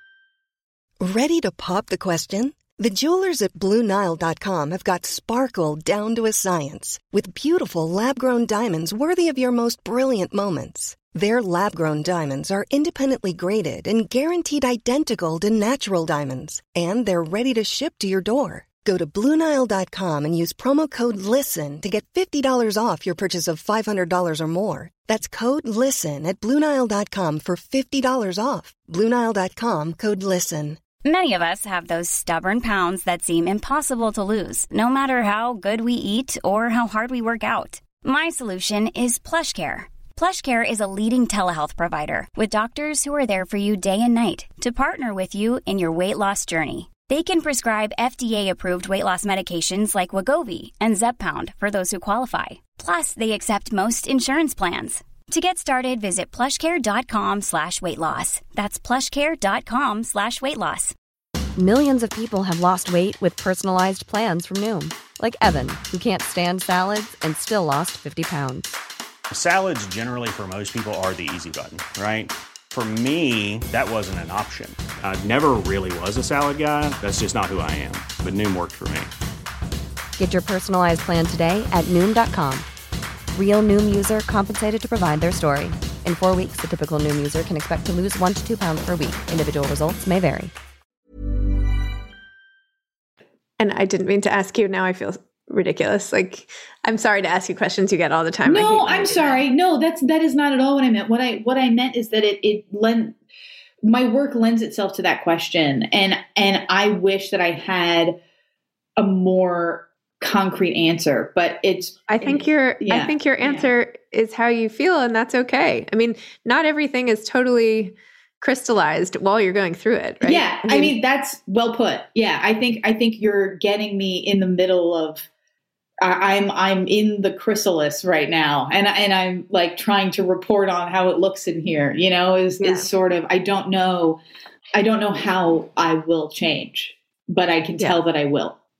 Ready to pop the question? The jewelers at Bluenile.com have got sparkle down to a science with beautiful lab grown diamonds worthy of your most brilliant moments. Their lab grown diamonds are independently graded and guaranteed identical to natural diamonds, and they're ready to ship to your door. Go to Bluenile.com and use promo code LISTEN to get $50 off your purchase of $500 or more. That's code LISTEN at Bluenile.com for $50 off. Bluenile.com code LISTEN. Many of us have those stubborn pounds that seem impossible to lose, no matter how good we eat or how hard we work out. My solution is PlushCare. PlushCare is a leading telehealth provider with doctors who are there for you day and night to partner with you in your weight loss journey. They can prescribe FDA-approved weight loss medications like Wegovy and Zepbound for those who qualify. Plus, they accept most insurance plans. To get started, visit plushcare.com slash weight loss. That's plushcare.com slash weight loss. Millions of people have lost weight with personalized plans from Noom. Like Evan, who can't stand salads and still lost 50 pounds. Salads generally for most people are the easy button, right? For me, that wasn't an option. I never really was a salad guy. That's just not who I am. But Noom worked for me. Get your personalized plan today at Noom.com. Real Noom user compensated to provide their story. In four weeks, the typical Noom user can expect to lose one to two pounds per week. Individual results may vary. And I didn't mean to ask you. Now I feel ridiculous. Like I'm sorry to ask you questions you get all the time. No, I'm sorry. That. No, that's that is not at all what I meant. What I what I meant is that it it lend my work lends itself to that question, and and I wish that I had a more concrete answer. But it's I think your yeah, I think your answer yeah. is how you feel, and that's okay. I mean, not everything is totally crystallized while you're going through it, right? Yeah, I mean, I mean that's well put. Yeah, I think I think you're getting me in the middle of I, am I'm in the chrysalis right now, and and I'm like trying to report on how it looks in here. You know, is yeah. is sort of I don't know, I don't know how I will change, but I can tell that I will.